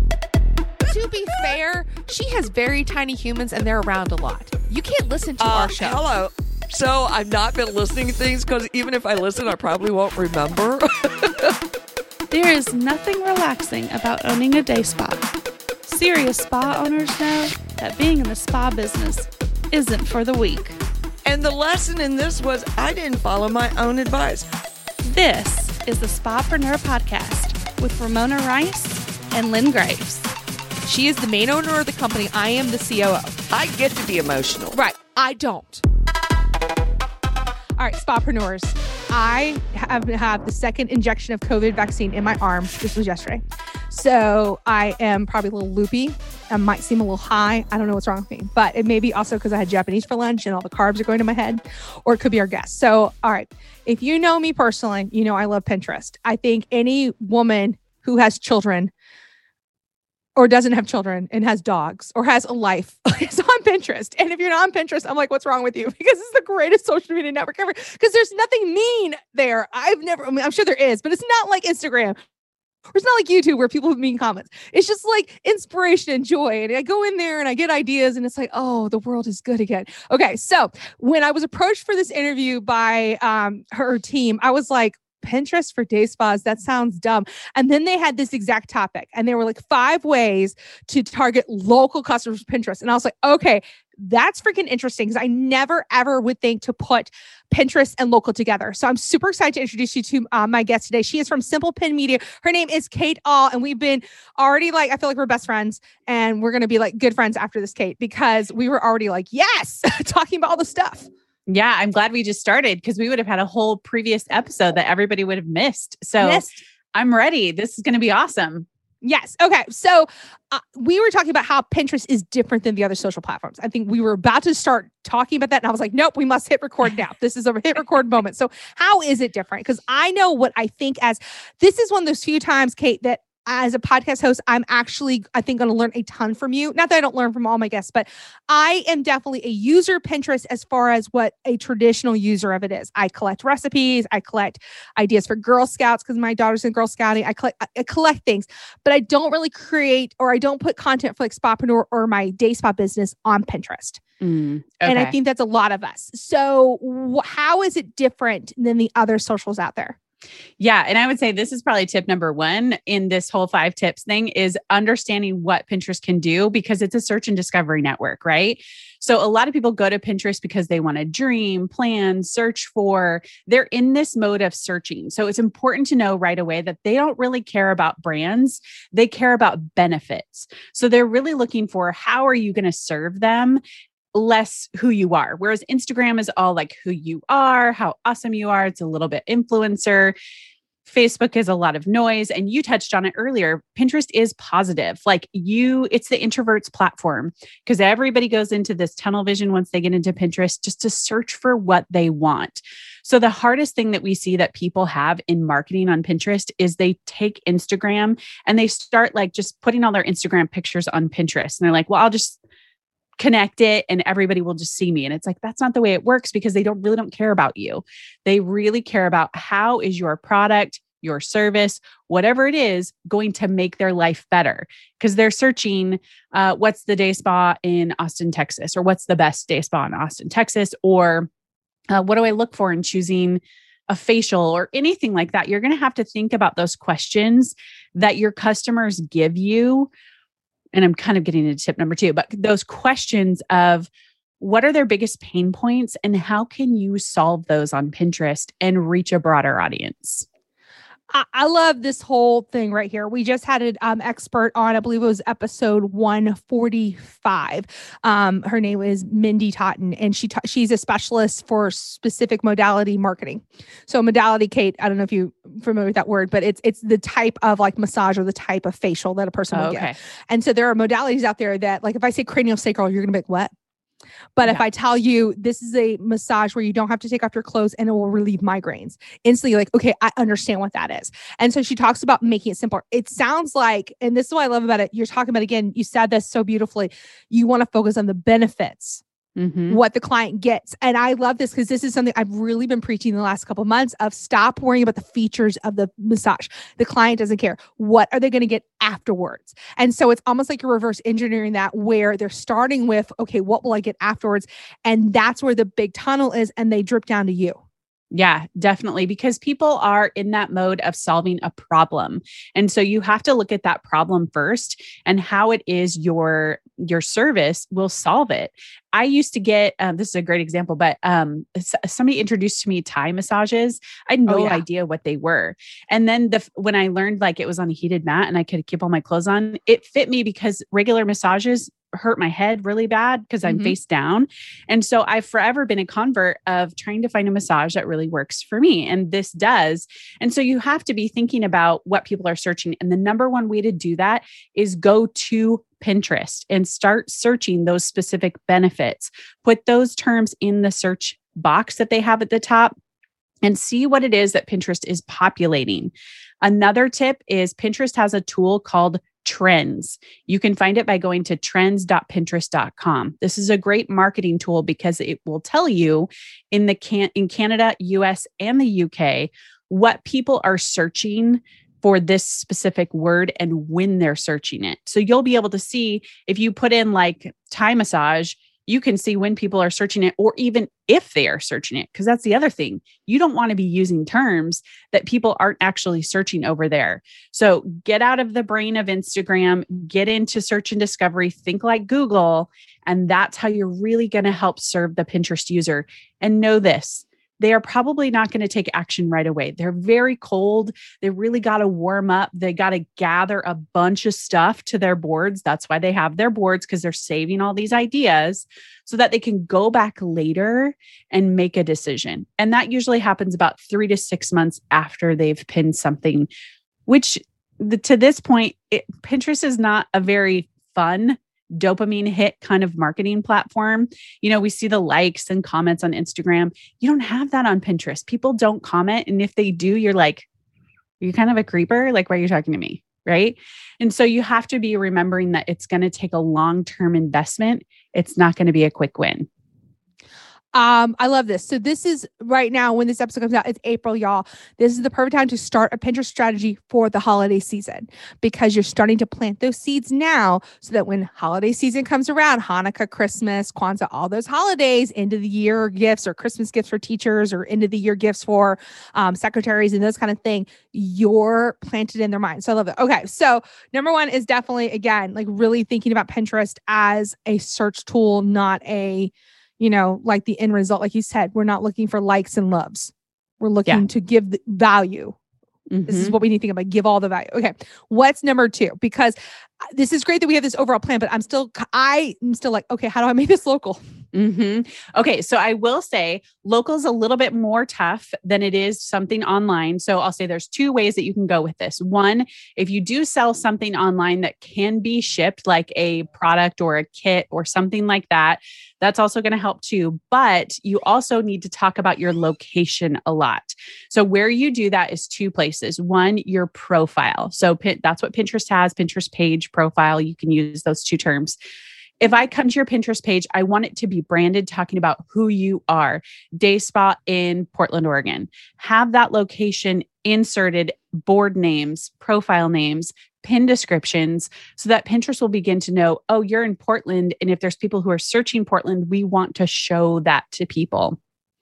to be fair, she has very tiny humans and they're around a lot. You can't listen to Uh, our show. Hello. So I've not been listening to things because even if I listen, I probably won't remember. There is nothing relaxing about owning a day spa. Serious spa owners know that being in the spa business isn't for the weak. and the lesson in this was I didn't follow my own advice. This is the Spapreneur Podcast with Ramona Rice and Lynn Graves. she is the main owner of the company. I am the COO. I get to be emotional. Right. I don't. All right, spapreneurs. I have had the second injection of COVID vaccine in my arm. This was yesterday. So I am probably a little loopy. I might seem a little high. I don't know what's wrong with me, but it may be also because I had Japanese for lunch and all the carbs are going to my head, or it could be our guest. So, all right. If you know me personally, you know I love Pinterest. I think any woman who has children or doesn't have children and has dogs or has a life is on Pinterest. And if you're not on Pinterest, I'm like, what's wrong with you? Because it's the greatest social media network ever. Because there's nothing mean there. I've never, I I'm sure there is, but it's not like Instagram. Or it's not like YouTube where people have mean comments. It's just like inspiration and joy. And I go in there and I get ideas, and it's like, oh, the world is good again. Okay. So when I was approached for this interview by um, her team, I was like, Pinterest for day spas, that sounds dumb. And then they had this exact topic, and there were like five ways to target local customers Pinterest. And I was like, okay, that's freaking interesting because I never ever would think to put Pinterest and local together. So I'm super excited to introduce you to uh, my guest today. She is from Simple Pin Media. Her name is Kate Ahl, and we've been already like, I feel like we're best friends, and we're gonna be like good friends after this, Kate, because we were already like, yes, talking about all the stuff. Yeah, I'm glad we just started because we would have had a whole previous episode that everybody would have missed. So Missed. I'm ready. This is going to be awesome. Yes. Okay. So uh, we were talking about how Pinterest is different than the other social platforms. I think we were about to start talking about that. And I was like, nope, we must hit record now. This is a hit record moment. So, how is it different? Because I know what I think as this is one of those few times, Kate, that as a podcast host, I'm actually, I think, going to learn a ton from you. Not that I don't learn from all my guests, but I am definitely a user of Pinterest as far as what a traditional user of it is. I collect recipes, I collect ideas for Girl Scouts because my daughter's in Girl Scouting. I collect, I collect things, but I don't really create or I don't put content for like Spapreneur or my day spa business on Pinterest. Mm, And I think that's a lot of us. So, wh- how is it different than the other socials out there? Yeah. And I would say this is probably tip number one in this whole five tips thing is understanding what Pinterest can do because it's a search and discovery network, right? So a lot of people go to Pinterest because they want to dream, plan, search for. They're in this mode of searching. So it's important to know right away that they don't really care about brands. They care about benefits. So they're really looking for how are you going to serve them less who you are. Whereas Instagram is all like who you are, how awesome you are. It's a little bit influencer. Facebook is a lot of noise. And you touched on it earlier. Pinterest is positive. Like you, it's the introverts platform because everybody goes into this tunnel vision once they get into Pinterest just to search for what they want. So the hardest thing that we see that people have in marketing on Pinterest is they take Instagram and they start like just putting all their Instagram pictures on Pinterest. And they're like, well, I'll just connect it and everybody will just see me. And it's like that's not the way it works because they don't really don't care about you. They really care about how is your product your service whatever it is going to make their life better. Because they're searching uh, what's the day spa in austin texas or what's the best day spa in austin texas or uh, what do i look for in choosing a facial or anything like that? You're going to have to think about those questions that your customers give you and I'm kind of getting into tip number two, but those questions of what are their biggest pain points and how can you solve those on Pinterest and reach a broader audience? I, I love this whole thing right here. We just had an um, expert on, I believe it was episode 145. Um, her name is Mindy Totten, and she ta- she's a specialist for specific modality marketing. So modality, Kate, I don't know if you're familiar with that word, but it's it's the type of like massage or the type of facial that a person will get. And so there are modalities out there that, like, if I say cranial sacral, you're gonna be like, what? But if I tell you this is a massage where you don't have to take off your clothes and it will relieve migraines, instantly, like, okay, I understand what that is. And so she talks about making it simpler. It sounds like, and this is what I love about it. You're talking about again, you said this so beautifully. You want to focus on the benefits Mhm. what the client gets. And I love this because this is something I've really been preaching the last couple of months of stop worrying about the features of the massage. The client doesn't care. What are they going to get afterwards? And so it's almost like you're reverse engineering that where they're starting with, okay, what will I get afterwards? And that's where the big tunnel is and they drip down to you. Yeah, definitely. Because people are in that mode of solving a problem. And so you have to look at that problem first and how it is your your service will solve it. I used to get um, this is a great example, but um, somebody introduced to me Thai massages. I had no yeah. idea what they were, and then the when I learned like it was on a heated mat and I could keep all my clothes on, it fit me because regular massages hurt my head really bad because I'm Mhm. face down, and so I've forever been a convert of trying to find a massage that really works for me, and this does. And so you have to be thinking about what people are searching, and the number one way to do that is go to Pinterest and start searching those specific benefits. Put those terms in the search box that they have at the top and see what it is that Pinterest is populating. Another tip is Pinterest has a tool called Trends. You can find it by going to trends.pinterest.com. This is a great marketing tool because it will tell you in the can in Canada, US, and the UK what people are searching for this specific word and when they're searching it. So you'll be able to see if you put in like Thai massage, you can see when people are searching it or even if they are searching it. Because that's the other thing. You don't want to be using terms that people aren't actually searching over there. So get out of the brain of Instagram, get into search and discovery, think like Google. And that's how you're really going to help serve the Pinterest user. And know this they are probably not going to take action right away. They're very cold. They really got to warm up. They got to gather a bunch of stuff to their boards. That's why they have their boards because they're saving all these ideas so that they can go back later and make a decision. And that usually happens about three to six months after they've pinned something, which the, to this point, it, Pinterest is not a very fun dopamine hit kind of marketing platform. You know, we see the likes and comments on Instagram. You don't have that on Pinterest. People don't comment. And if they do, you're like, you're you kind of a creeper? Like, why are you talking to me? Right. And so you have to be remembering that it's going to take a long term investment. It's not going to be a quick win. Um, I love this. So this is right now when this episode comes out, it's April, y'all. This is the perfect time to start a Pinterest strategy for the holiday season because you're starting to plant those seeds now so that when holiday season comes around, Hanukkah, Christmas, Kwanzaa, all those holidays, end of the year gifts or Christmas gifts for teachers or end of the year gifts for um, secretaries and those kind of thing, you're planted in their mind. So I love it. Okay. So number one is definitely again, like really thinking about Pinterest as a search tool, not a you know, like the end result, like you said, we're not looking for likes and loves. We're looking to give the value. This is Mhm. what we need to think about. Give all the value. Okay. What's number two? Because this is great that we have this overall plan, but I'm still, I'm still like, okay, how do I make this local? Mhm. Okay, so I will say local is a little bit more tough than it is something online. So I'll say there's two ways that you can go with this. One, if you do sell something online that can be shipped, like a product or a kit or something like that, that's also going to help too. But you also need to talk about your location a lot. So where you do that is two places. One, your profile. So that's what Pinterest has Pinterest page profile. You can use those two terms if I come to your Pinterest page, I want it to be branded talking about who you are. Day Spa in Portland, Oregon. Have that location inserted, board names, profile names, pin descriptions, so that Pinterest will begin to know, oh, you're in Portland. And if there's people who are searching Portland, we want to show that to people.